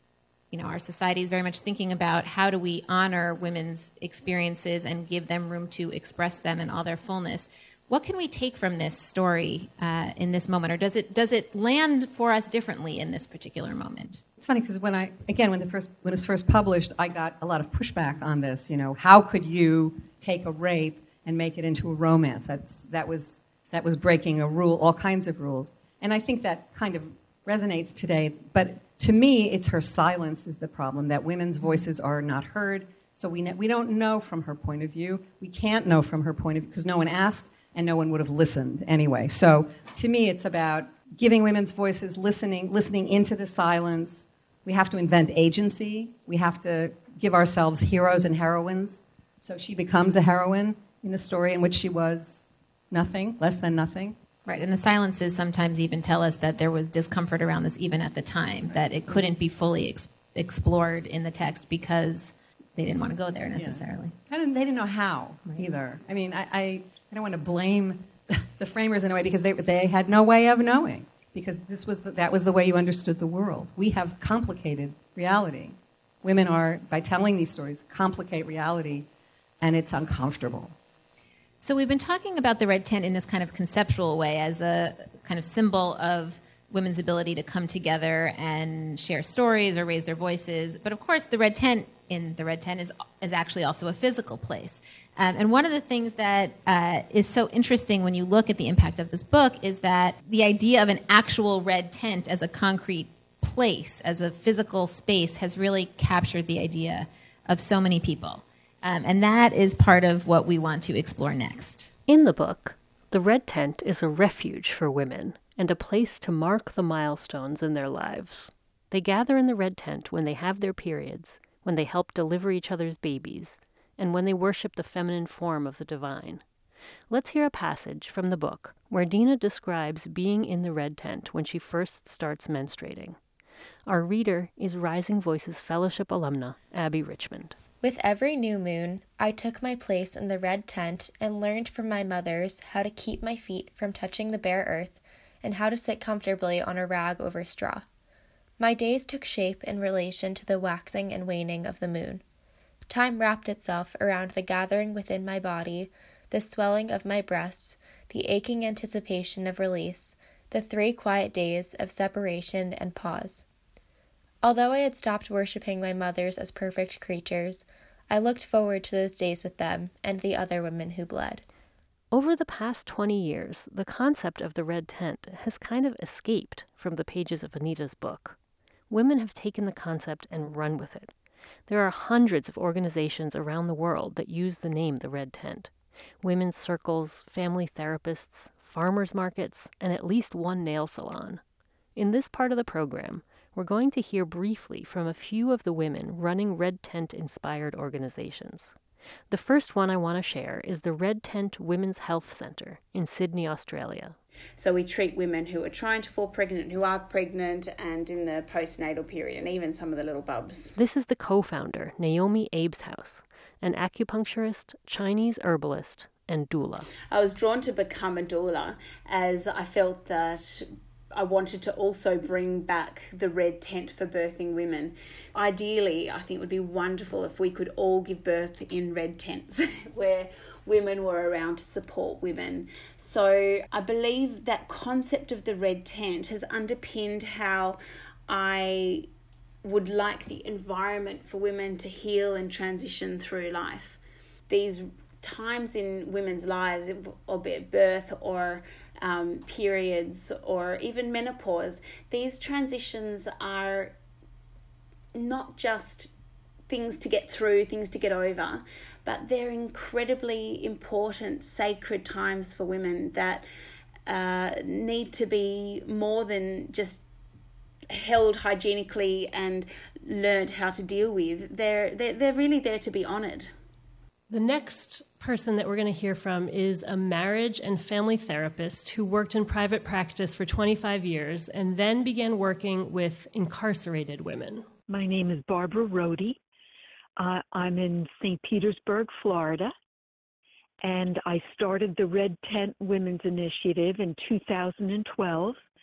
you know, our society is very much thinking about how do we honor women's experiences and give them room to express them in all their fullness. What can we take from this story uh, in this moment, or does it does it land for us differently in this particular moment? It's funny because when I again when the first when it was first published, I got a lot of pushback on this. You know, how could you take a rape and make it into a romance? That's that was that was breaking a rule, all kinds of rules, and I think that kind of resonates today. But to me, it's her silence is the problem. That women's voices are not heard. So we, we don't know from her point of view. We can't know from her point of view because no one asked and no one would have listened anyway. So to me, it's about giving women's voices, listening, listening into the silence. We have to invent agency. We have to give ourselves heroes and heroines. So she becomes a heroine in a story in which she was nothing, less than nothing. Right, and the silences sometimes even tell us that there was discomfort around this even at the time, that it couldn't be fully ex- explored in the text because they didn't want to go there necessarily. Yeah. Didn't, they didn't know how right. either. I mean, I, I I don't want to blame the framers in a way because they, they had no way of knowing because this was the, that was the way you understood the world. We have complicated reality. Women are, by telling these stories, complicate reality, and it's uncomfortable. So we've been talking about the red tent in this kind of conceptual way as a kind of symbol of women's ability to come together and share stories or raise their voices. But of course, the red tent in the red tent is, is actually also a physical place. Um, and one of the things that uh, is so interesting when you look at the impact of this book is that the idea of an actual red tent as a concrete place, as a physical space, has really captured the idea of so many people. Um, and that is part of what we want to explore next. In the book, the red tent is a refuge for women and a place to mark the milestones in their lives. They gather in the red tent when they have their periods, when they help deliver each other's babies, and when they worship the feminine form of the divine. Let's hear a passage from the book where Dina describes being in the red tent when she first starts menstruating. Our reader is Rising Voices Fellowship alumna Abby Richmond. With every new moon, I took my place in the red tent and learned from my mothers how to keep my feet from touching the bare earth and how to sit comfortably on a rag over straw. My days took shape in relation to the waxing and waning of the moon. Time wrapped itself around the gathering within my body, the swelling of my breasts, the aching anticipation of release, the three quiet days of separation and pause. Although I had stopped worshipping my mothers as perfect creatures, I looked forward to those days with them and the other women who bled. Over the past 20 years, the concept of the red tent has kind of escaped from the pages of Anita's book. Women have taken the concept and run with it. There are hundreds of organizations around the world that use the name the Red Tent women's circles, family therapists, farmers markets, and at least one nail salon. In this part of the program, we're going to hear briefly from a few of the women running Red Tent inspired organizations. The first one I want to share is the Red Tent Women's Health Centre in Sydney, Australia. So we treat women who are trying to fall pregnant, who are pregnant, and in the postnatal period, and even some of the little bubs. This is the co founder, Naomi Abeshouse, an acupuncturist, Chinese herbalist, and doula. I was drawn to become a doula as I felt that I wanted to also bring back the red tent for birthing women. Ideally, I think it would be wonderful if we could all give birth in red tents where women were around to support women. So I believe that concept of the red tent has underpinned how I would like the environment for women to heal and transition through life. These times in women's lives, albeit birth or um, periods or even menopause, these transitions are not just things to get through, things to get over, but they're incredibly important, sacred times for women that uh, need to be more than just held hygienically and learned how to deal with. They're, they're, they're really there to be honoured. The next person that we're going to hear from is a marriage and family therapist who worked in private practice for 25 years and then began working with incarcerated women. My name is Barbara Rohde. Uh, I'm in St. Petersburg, Florida, and I started the Red Tent Women's Initiative in 2012